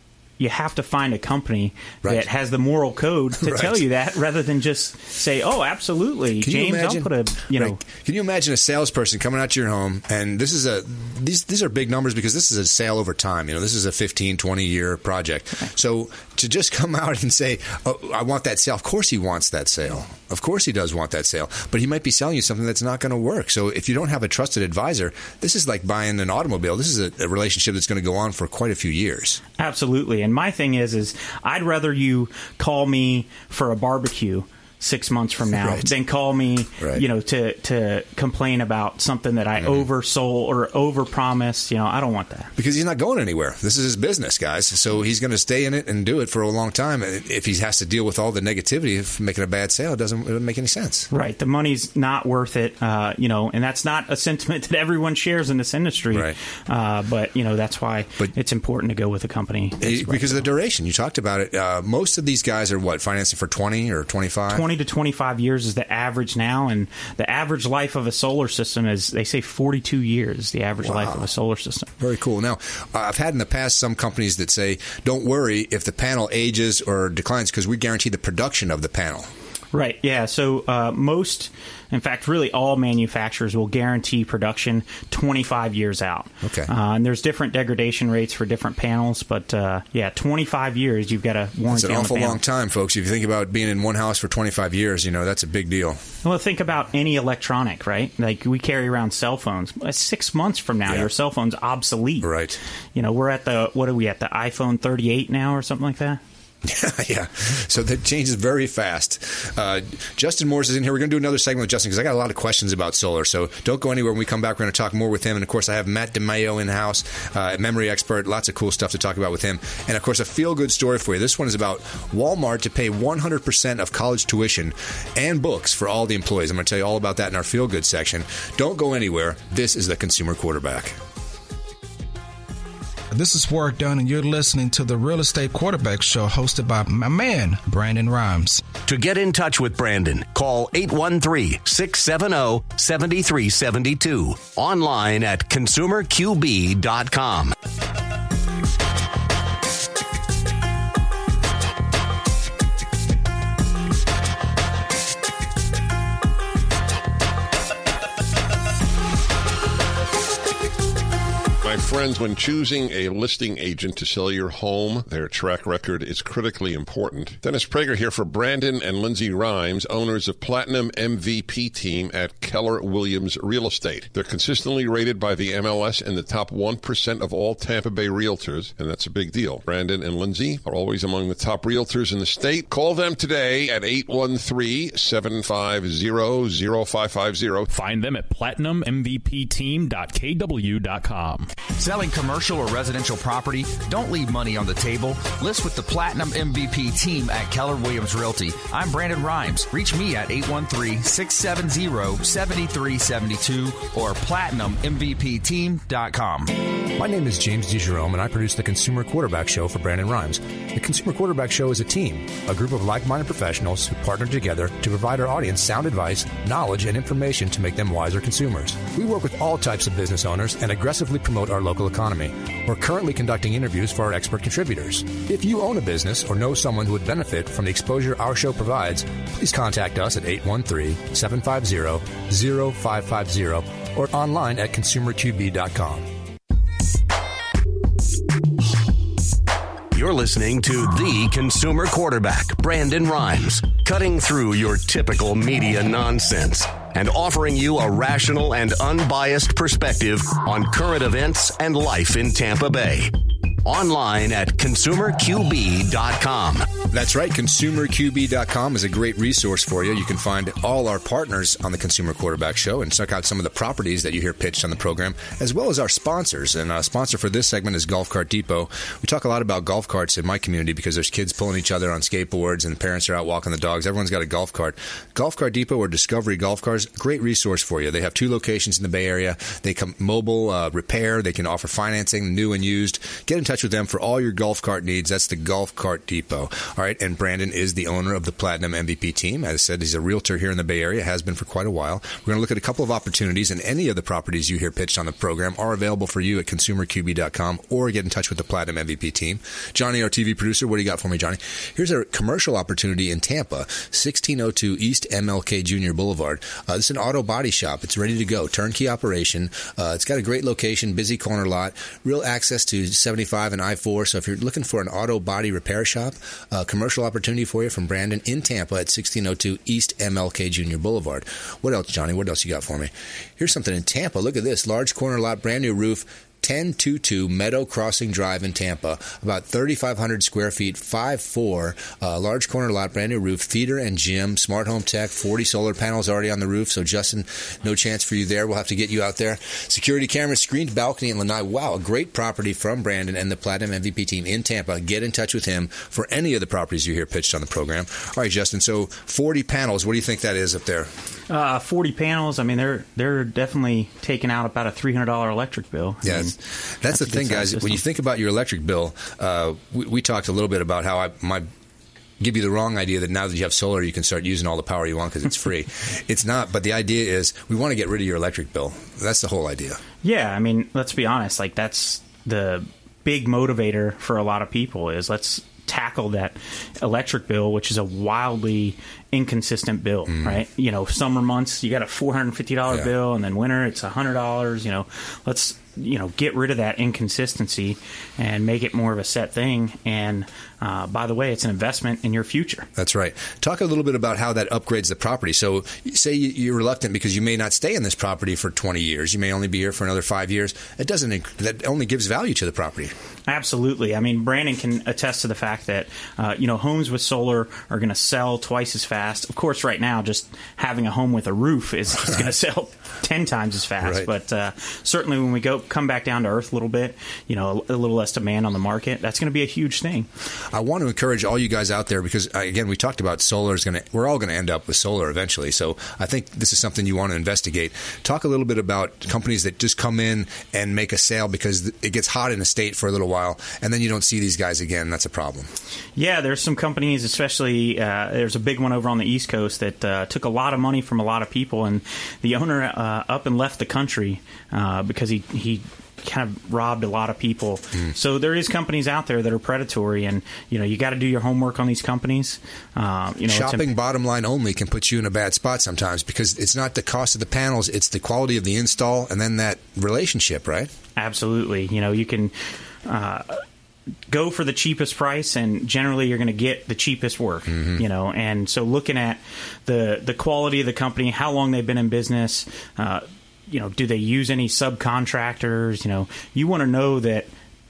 you have to find a company right. that has the moral code to right. tell you that rather than just say, "Oh, absolutely, Can James, imagine, I'll put a you know." Right. Can you imagine a salesperson coming out to your home and this is a these these are big numbers because this is a sale over time. You know, this is a 15, 20 year project. So to just come out and say, oh, "I want that sale," of course he wants that sale. Of course he does want that sale, but he might be selling you something that's not going to work. So if you don't have a trusted advisor, this is like buying an automobile. This is a, a relationship that's going to go on for quite a few years. Absolutely. And my thing is, is I'd rather you call me for a barbecue six months from now right. than call me, right. you know, to to complain about something that I mm-hmm. oversold or overpromised. You know, I don't want that because he's not going anywhere. This is his business, guys. So he's going to stay in it and do it for a long time. If he has to deal with all the negativity of making a bad sale, it doesn't, it doesn't make any sense. Right. The money's not worth it. Uh, you know, and that's not a sentiment that everyone shares in this industry. Right. Uh, but you know, that's why but it's important to go with a company because of the duration. You talked about it. Uh, most of these guys are what financing for twenty or twenty five. 20 to 25 years is the average now, and the average life of a solar system is they say 42 years. The average wow. life of a solar system. Very cool. Now, I've had in the past some companies that say, "Don't worry if the panel ages or declines because we guarantee the production of the panel." Right. Yeah. So uh, most in fact, really all manufacturers will guarantee production 25 years out. Okay. Uh, and there's different degradation rates for different panels, but uh, yeah, 25 years you've got a warranty. It's an awful long time, folks. If you think about being in one house for 25 years, you know that's a big deal. Well, think about any electronic, right? Like we carry around cell phones. Six months from now, yeah. your cell phone's obsolete. Right. You know, we're at the what are we at the iPhone 38 now or something like that? yeah, so that changes very fast. Uh, Justin Morris is in here. We're going to do another segment with Justin because I got a lot of questions about solar. So don't go anywhere. When we come back, we're going to talk more with him. And of course, I have Matt DiMaio in house, uh, memory expert. Lots of cool stuff to talk about with him. And of course, a feel good story for you. This one is about Walmart to pay 100% of college tuition and books for all the employees. I'm going to tell you all about that in our feel good section. Don't go anywhere. This is the Consumer Quarterback. This is Warrick Dunn, and you're listening to the Real Estate Quarterback Show hosted by my man, Brandon Rhymes. To get in touch with Brandon, call 813 670 7372. Online at consumerqb.com. friends, when choosing a listing agent to sell your home, their track record is critically important. Dennis Prager here for Brandon and Lindsay Rhymes, owners of Platinum MVP team at Keller Williams Real Estate. They're consistently rated by the MLS in the top 1% of all Tampa Bay realtors, and that's a big deal. Brandon and Lindsay are always among the top realtors in the state. Call them today at 813-750-0550. Find them at platinummvpteam.kw.com. Selling commercial or residential property? Don't leave money on the table. List with the Platinum MVP team at Keller Williams Realty. I'm Brandon Rhymes. Reach me at 813-670-7372 or platinummvpteam.com. My name is James DeJerome and I produce the Consumer Quarterback Show for Brandon Rhymes. The Consumer Quarterback Show is a team, a group of like-minded professionals who partner together to provide our audience sound advice, knowledge, and information to make them wiser consumers. We work with all types of business owners and aggressively promote our local economy. We're currently conducting interviews for our expert contributors. If you own a business or know someone who would benefit from the exposure our show provides, please contact us at 813 750 0550 or online at consumerqb.com. You're listening to the consumer quarterback, Brandon Rhymes, cutting through your typical media nonsense and offering you a rational and unbiased perspective on current events and life in Tampa Bay. Online at consumerqb.com. That's right. ConsumerQB.com is a great resource for you. You can find all our partners on the Consumer Quarterback Show and check out some of the properties that you hear pitched on the program, as well as our sponsors. And a sponsor for this segment is Golf Cart Depot. We talk a lot about golf carts in my community because there's kids pulling each other on skateboards and parents are out walking the dogs. Everyone's got a golf cart. Golf Cart Depot or Discovery Golf Cars, great resource for you. They have two locations in the Bay Area. They come mobile uh, repair. They can offer financing, new and used. Get in touch with them for all your golf cart needs. That's the Golf Cart Depot. All right, and Brandon is the owner of the Platinum MVP team. As I said, he's a realtor here in the Bay Area, has been for quite a while. We're going to look at a couple of opportunities, and any of the properties you hear pitched on the program are available for you at consumerqb.com or get in touch with the Platinum MVP team. Johnny, our TV producer, what do you got for me, Johnny? Here's a commercial opportunity in Tampa, 1602 East MLK Junior Boulevard. Uh, this is an auto body shop. It's ready to go, turnkey operation. Uh, it's got a great location, busy corner lot, real access to 75 and I 4. So if you're looking for an auto body repair shop, uh, commercial opportunity for you from Brandon in Tampa at 1602 East MLK Junior Boulevard. What else, Johnny? What else you got for me? Here's something in Tampa. Look at this large corner lot, brand new roof. 1022 Meadow Crossing Drive in Tampa. About 3,500 square feet, 5'4, uh, large corner lot, brand new roof, theater and gym, smart home tech, 40 solar panels already on the roof. So, Justin, no chance for you there. We'll have to get you out there. Security cameras, screened balcony in Lanai. Wow, a great property from Brandon and the Platinum MVP team in Tampa. Get in touch with him for any of the properties you hear pitched on the program. All right, Justin, so 40 panels. What do you think that is up there? Uh, 40 panels. I mean, they're they're definitely taking out about a $300 electric bill. I Yeah, mean, that's, that's the thing, guys. When you think about your electric bill, uh, we, we talked a little bit about how I might give you the wrong idea that now that you have solar, you can start using all the power you want because it's free. it's not, but the idea is we want to get rid of your electric bill. That's the whole idea. Yeah, I mean, let's be honest. Like that's the big motivator for a lot of people is let's tackle that electric bill, which is a wildly inconsistent bill, right? You know, summer months you got a four hundred fifty dollar Yeah. bill, and then winter it's a hundred dollars. You know, let's you know get rid of that inconsistency and make it more of a set thing. And uh, by the way, it's an investment in your future. That's right. Talk a little bit about how that upgrades the property. So, say you- you're reluctant because you may not stay in this property for 20 years. You may only be here for another five years. It doesn't. That only gives value to the property. Absolutely. I mean, Brandon can attest to the fact that uh, you know homes with solar are going to sell twice as fast. Of course, right now, just having a home with a roof is, is going to sell ten times as fast. Right. But uh, certainly, when we go come back down to earth a little bit, you know, a, a little less demand on the market, that's going to be a huge thing. I want to encourage all you guys out there because uh, again, we talked about solar is going to. We're all going to end up with solar eventually. So I think this is something you want to investigate. Talk a little bit about companies that just come in and make a sale because it gets hot in a state for a little while, and then you don't see these guys again. That's a problem. Yeah, there's some companies, especially uh, there's a big one over on the East Coast that uh, took a lot of money from a lot of people, and the owner uh, up and left the country uh, because he he kind of robbed a lot of people. So there is companies out there that are predatory, and you know you got to do your homework on these companies. Um, you know, it's imp- Shopping bottom line only can put you in a bad spot sometimes because it's not the cost of the panels, it's the quality of the install and then that relationship, right? Absolutely. You know, you can uh, go for the cheapest price, and generally you're going to get the cheapest work. You know, and so looking at the the quality of the company, how long they've been in business. Uh, you know, do they use any subcontractors? You know, you want to know that